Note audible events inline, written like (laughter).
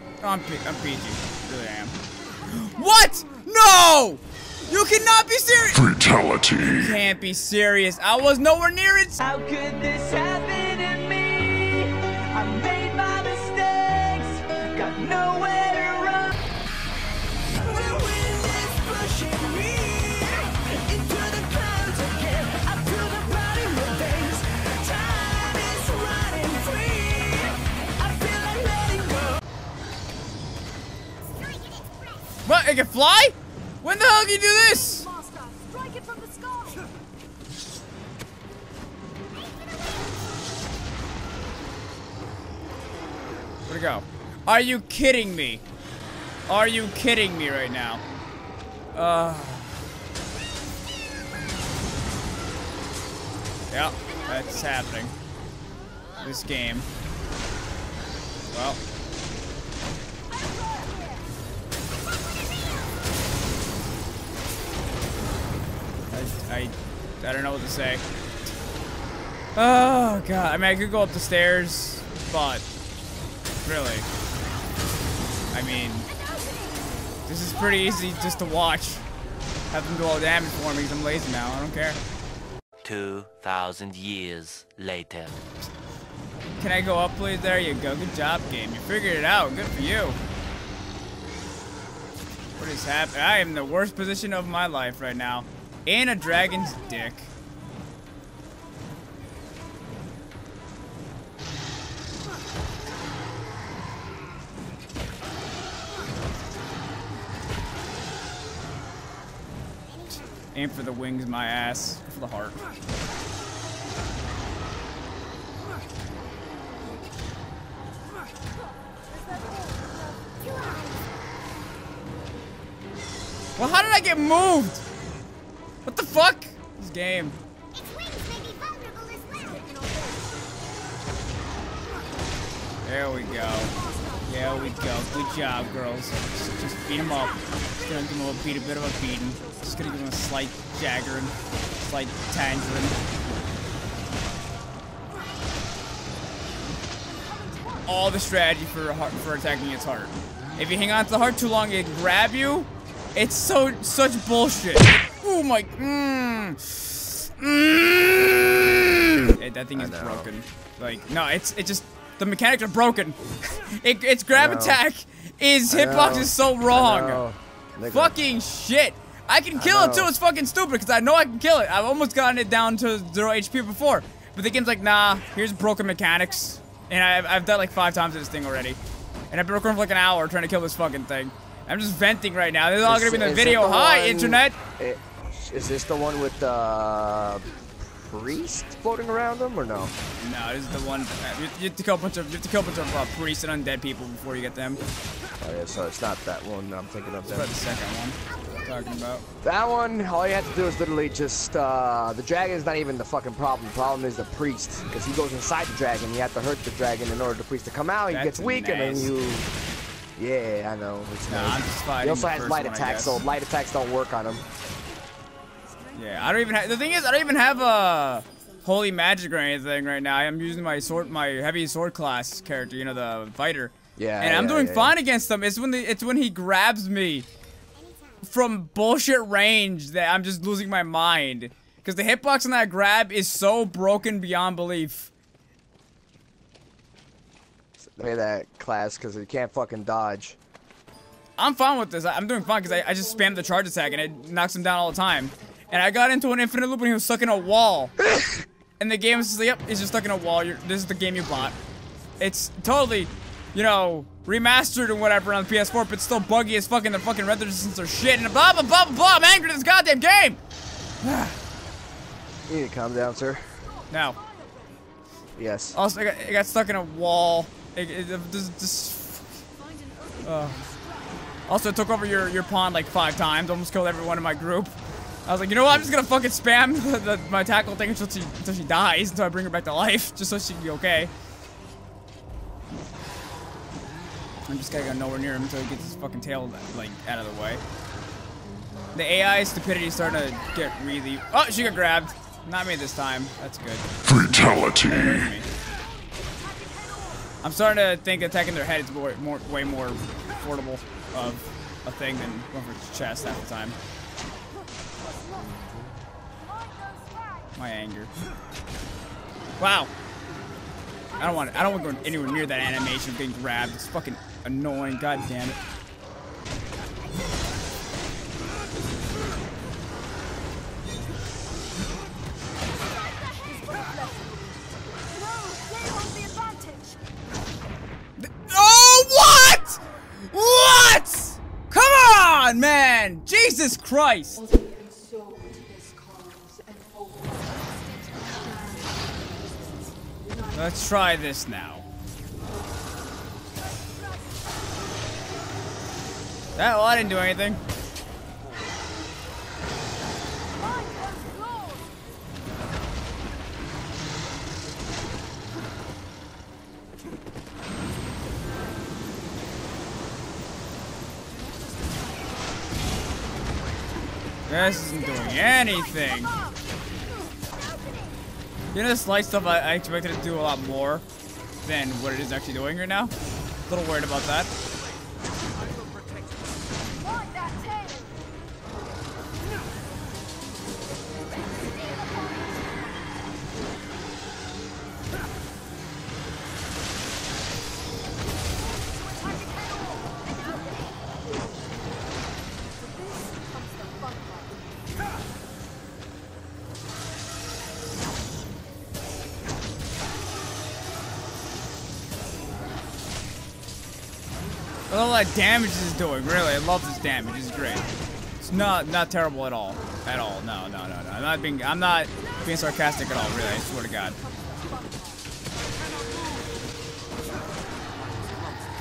I'm, P I'm PG. Really am. (gasps) What? No! You cannot be serious. Fatality. Can't be serious. I was nowhere near it. How could this happen What? It can fly? When the hell can you do this? Where'd it go? Are you kidding me? Are you kidding me right now? Uh. Yeah, that's happening. This game. Well. I, don't know what to say. Oh god, I mean I could go up the stairs, but really, I mean, this is pretty easy just to watch. Have them do all the damage for me because I'm lazy now. I don't care. 2,000 years later. Can I go up, please? There you go. Good job, game. You figured it out. Good for you. What is happening? I am in the worst position of my life right now. In a dragon's dick. Aim for the wings, my ass. For the heart. Well, how did I get moved? Well. There we go. There we go. Good job, girls. Just, just beat him up. Just gonna give him a little beat, a bit of a beating. Just gonna give him a slight jaggering, slight tangerine. All the strategy for heart, for attacking its heart. If you hang on to the heart too long, it can grab you. It's so such bullshit. Oh my. Mmm. Mmm. That thing is broken. Like no, it's it just the mechanics are broken. (laughs) it, its grab attack is hitbox is so wrong. Fucking shit. I can kill it too. It's fucking stupid because I know I can kill it. I've almost gotten it down to zero HP before. But the game's like, nah, here's broken mechanics. And I've, I've done like five times this thing already. And I've been recording for like an hour trying to kill this fucking thing. I'm just venting right now. This is all gonna be in the it video. Hi, one- internet. i- Is this the one with the priest floating around them, or no? No, this is the one. uh, You, you have to kill a bunch of you have to kill a bunch of uh, priests and undead people before you get them. Oh yeah, so it's not that one that I'm thinking of. That's the second one. I'm talking about. That one, all you have to do is literally just, uh, the dragon's not even the fucking problem. The problem is the priest, because he goes inside the dragon. You have to hurt the dragon in order for the priest to come out. He That's gets weak, and then you. Yeah, I know. It's Nah, nice. I'm just fighting He also has light one, attacks, so light attacks don't work on him. Yeah, I don't even have. The thing is, I don't even have a holy magic or anything right now. I'm using my sword, my heavy sword class character. You know, the fighter. Yeah. and I'm yeah, doing yeah, fine against them. It's when the, it's when he grabs me from bullshit range that I'm just losing my mind. Because the hitbox on that grab is so broken beyond belief. At that class, because he can't fucking dodge. I'm fine with this. I'm doing fine because I, I just spammed the charge attack and it knocks him down all the time. And I got into an infinite loop when he was stuck in a wall. (laughs) and the game was just like, yep, he's just stuck in a wall. You're, this is the game you bought. It's totally, you know, remastered and whatever on the PS4, but still buggy as fucking the fucking red resistance or shit. And blah, blah, blah, blah, blah. I'm angry at this goddamn game. (sighs) You need to calm down, sir. No. Yes. Also, I got, I got stuck in a wall. It, it, it- this, this, uh. Also, took over your, your pawn like five times. Almost killed everyone in my group. I was like, you know what? I'm just gonna fucking spam (laughs) the, the, my tackle thing until she, until she dies, until I bring her back to life, just so she can be okay. I'm just gotta go nowhere near him until he gets his fucking tail like out of the way. The AI stupidity is starting to get really. Oh, she got grabbed. Not me this time. That's good. Fatality. I'm starting to think attacking their head is more, more way more affordable of a thing than going for chest half the time. My anger. Wow. I don't want. I don't want to go anywhere near that animation of getting grabbed. It's fucking annoying. God damn it. Oh, what? What? Come on, man. Jesus Christ. Let's try this now. That, well, I didn't do anything. This isn't doing anything. You know, this light stuff, I, I expected it to do a lot more than what it is actually doing right now. A little worried about that. At damage this is doing. Really, I love this damage. It's great. It's not not terrible at all. At all. No, no, no, no. I'm not being I'm not being sarcastic at all. Really, I swear to God.